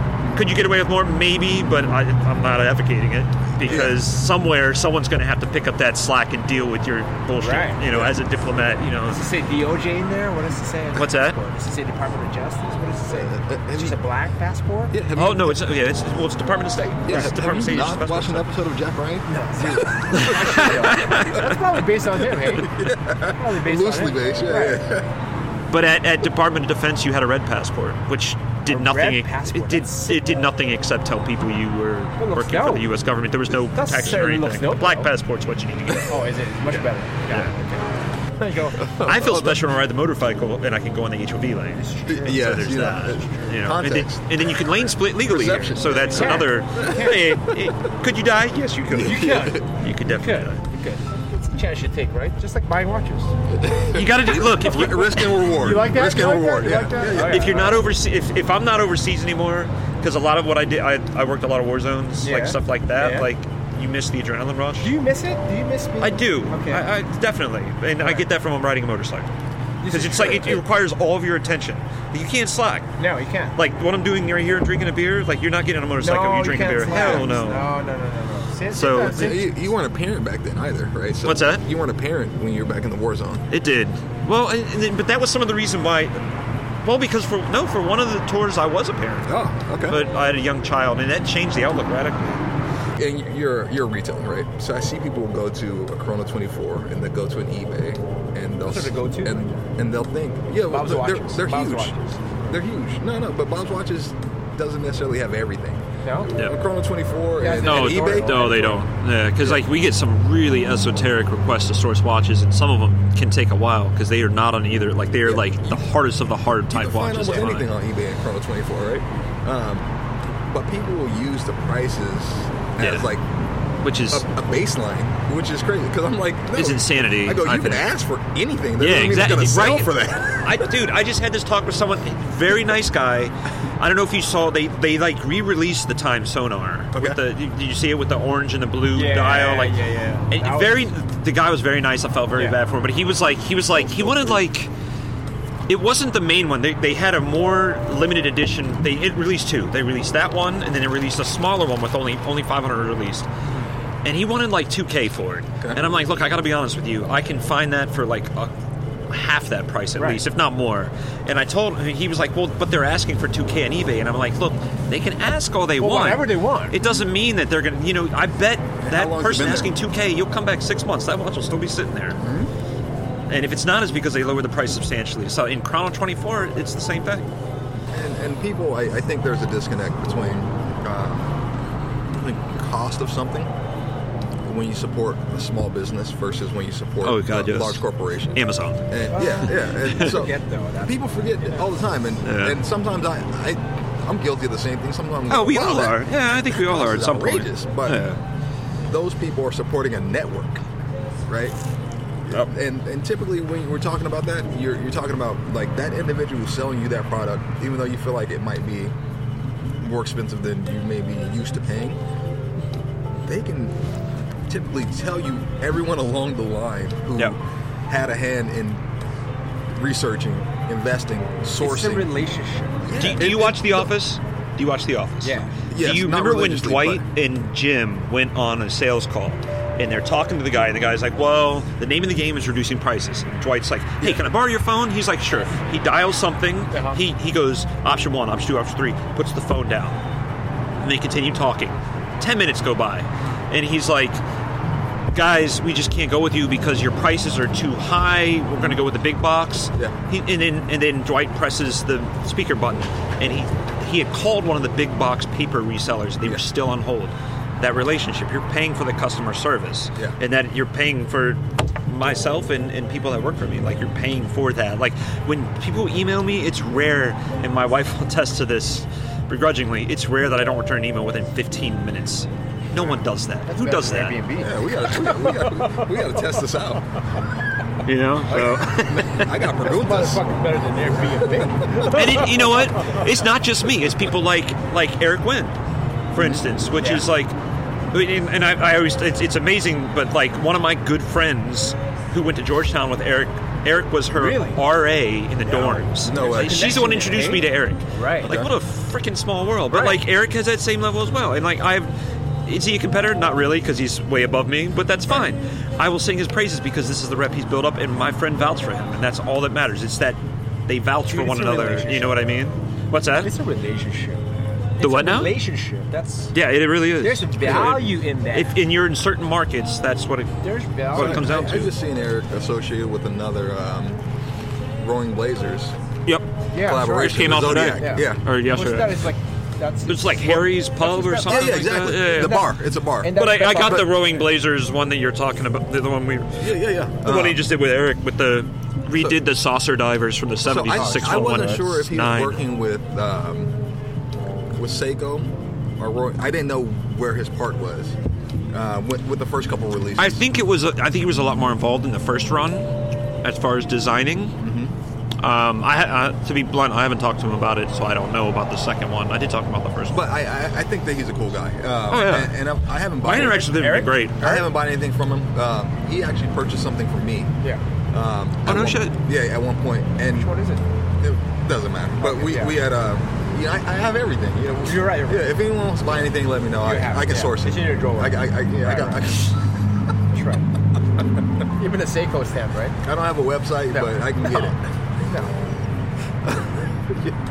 could you get away with more? Maybe, but I, I'm not advocating it because somewhere someone's going to have to pick up that slack and deal with your bullshit. Right. You know, as a diplomat, you know. Does it say DOJ in there? What does it say? What's that? Does it say Department of Justice? What does it say? Uh, uh, have it's just you- a black passport? Yeah, have Oh you- no, it's yeah, it's well, it's Department of State. Yeah, it's have, have Department of you State. it's not Department watched of an State. episode of Jack Ryan? That's probably based on him, hey? Probably based Loosely on him. based, yeah, Right. yeah. But at, at Department of Defense, you had a red passport, which did A nothing. red passport, It did that's- it did nothing except tell people you were Well, looks working for dope. the U.S. government. There was no That's protection or certainly anything. looks The dope, black though. passport's what you need to get. Oh, is it? It's much better. Got it. Okay. There you go. I feel special when I ride the motorcycle and I can go on the HOV lane. Yes, so there's you know, that. You know, And, Context. then, and then you can lane split legally. here. Perception. So that's Yeah. another. Hey, hey, could you die? Yes, you could. You could. You could Good. definitely Good. It's a chance you take, right? Just like buying watches. die. You got to look if you Risk and reward. You like that? Risk You and like that? reward. You yeah. like that? Yeah, yeah. All right. if you're not overseas, if, if I'm not overseas anymore, because a lot of what I did, I, I worked a lot of war zones, Yeah. like stuff like that. Yeah. Like you miss the adrenaline rush. Do you miss it? Do you miss me? I do. Okay. I, I definitely, and I get that from riding a motorcycle This because is it's like it, true. it requires all of your attention. You can't slack. no, you can't. Like what I'm doing right here, drinking a beer. Like you're not getting on a motorcycle. no, you drink a can't beer. slack. Hell no. No, no, no, no, no. Since So- it's Yeah, not- You, you weren't a parent back then either, right? So What's that? You weren't a parent when you were back in the war zone. It did. Well, and, and then- but that was some of the reason why. Well, because for no, for one of the tours I was a parent, Oh, okay. but I had a young child, and that changed the outlook radically. And y- you're you're a retailer, right? So I see people go to a Corona 24 and they go to an eBay and they'll Those are the go-to. and, and they'll think, yeah, well, Bob's they're, they're- Watches. they're Bob's huge. Watches. They're huge. No, no, but Bob's watches doesn't necessarily have everything. No? Yeah. A Corona 24 Yeah, and, I No, and think eBay. it's no, they don't. Yeah, because like we get some really esoteric requests to source watches, and some of them can take a while because they are not on either. Like they are like the hardest of the hard You type can find watches. almost to find. anything on eBay and Chrono 24, right? Um, but people will use the prices as Yeah. like which is a, a baseline, which is crazy. Because I'm like, no. It's insanity, I go, you I can think. ask for anything. That yeah, doesn't mean exactly. It's gonna sell right. for that. I, dude, I just had this talk with someone, very nice guy. I don't know if you saw they they like re-released the time sonar. With Okay. the did you see it with the orange and the blue Yeah, dial? Like yeah, yeah. and That was- very the guy was very nice. I felt very Yeah. bad for him, but he was like he was like he wanted like it wasn't the main one. They, they had a more limited edition. They it released two. They released that one, and then they released a smaller one with only only 500 released. And he wanted like 2K for it. Okay. And I'm like, look, I got to be honest with you. I can find that for like a, half that price at Right. least, if not more. And I told him, he was like, well, but they're asking for 2K on eBay. And I'm like, look, they can ask all they Well, want. whatever they want. It doesn't mean that they're going to, you know, I bet that long has it person been there? asking 2K, you'll come back six months. That watch will still be sitting there. Mm-hmm. And if it's not, it's because they lowered the price substantially. So in Chrono 24, it's the same thing. And, and people, I, I think there's a disconnect between uh, the cost of something when you support a small business versus when you support Oh, God, a yes. large corporation. Amazon. And yeah, yeah. And so forget, though, that- people forget all the time, and Yeah. and sometimes I, I I'm guilty of the same thing. Sometimes Oh, we wow, all that- are. Yeah, I think we all cost are at is some outrageous, point. but- yeah. Those people are supporting a network, right? Yep. And and typically when we're talking about that, you're you're talking about like that individual who's selling you that product, even though you feel like it might be more expensive than you may be used to paying. They can typically tell you everyone along the line who Yep. had a hand in researching investing, sourcing. It's a relationship. Do, do you watch The Office? Do you watch The Office? Yeah. Yes, do you not remember when religiously, Dwight and Jim went on a sales call? And they're talking to the guy, and the guy's like, "Well, the name of the game is reducing prices." And Dwight's like, "Hey, can I borrow your phone?" He's like, "Sure." He dials something. Uh-huh. He he goes option one, option two, option three. Puts the phone down, and they continue talking. Ten minutes go by, and he's like, "Guys, we just can't go with you because your prices are too high. We're going to go with the big box." Yeah. He, and then and then Dwight presses the speaker button, and he he had called one of the big box paper resellers. They were still on hold. That relationship, you're paying for the customer service, Yeah. and that you're paying for myself and, and people that work for me. Like you're paying for that. Like when people email me, it's rare, and my wife will attest to this begrudgingly. It's rare that I don't return an email within 15 minutes. No one does that. Who does that? Yeah, we gotta, we, gotta, we, gotta, we gotta test this out. You know. So. I got preguntas. Motherfucking better than Airbnb. and it, you know what? It's not just me. It's people like like Eric Wynn, for instance, which is like, I mean, and I, I always it's, it's amazing. But like one of my good friends who went to Georgetown with Eric. Eric was her Really? RA in the dorms. No way. She's the one who Connection introduced there, me to Eric. Right. Like what a freaking small world. But Right. like Eric has that same level as well. And like I've. Is he a competitor? Not really, because he's way above me, but that's fine. I will sing his praises because this is the rep he's built up, and my friend vouched for him, and that's all that matters. It's that they vouch for Dude, one it's a another. You relationship. know what I mean? What's that? It's a relationship. man. The It's a what now? Relationship. That's yeah, it really is. there's value in that. If and you're in certain markets, that's what it. there's value. Well, it comes out I, I just seen Eric associated with another um, Roaring Blazers Yep. yeah, collaboration. Came out with today. Zodiac. Yeah. Yeah. Or What's that? yesterday. It's like that's. It's like Harry's Pub or That's- Yeah, something. yeah, like that. exactly. Yeah, yeah. The bar. It's a bar. And yeah, that- But I, I got But- the Rowing Blazers one that you're talking about. The one we, the yeah, yeah. one Uh, he just did with Eric with the redid the saucer divers from the so '70s. I, six I one one wasn't sure if he nine. was working with um, with Seiko or Roy. I didn't know where his part was uh, with, with the first couple releases. I think it was. I think he was a lot more involved in the first run, as far as designing. Mm-hmm. Um, I, ha- uh, to be blunt, I haven't talked to him about it, so I don't know about the second one. I did talk about the first one. but I, I, I think that he's a cool guy. Uh, Oh, yeah. And, and I, I haven't bought. My interaction with him Eric? has been great. I haven't bought anything from him. Um, he actually purchased something from me. Yeah. Um, Oh, at no one- shit. Yeah, at one point, and What is it? it doesn't matter. But we, yeah. we had a. Yeah, I, I have everything. You know, You're right, you're right. Yeah, if anyone wants to buy anything, let me know. I, have I it, can yeah. source it. It's in your drawer. I, I, I, yeah, I Right, got. I, right. That's right. You've been a Seiko stand, right? I don't have a website, No. but I can get it. No.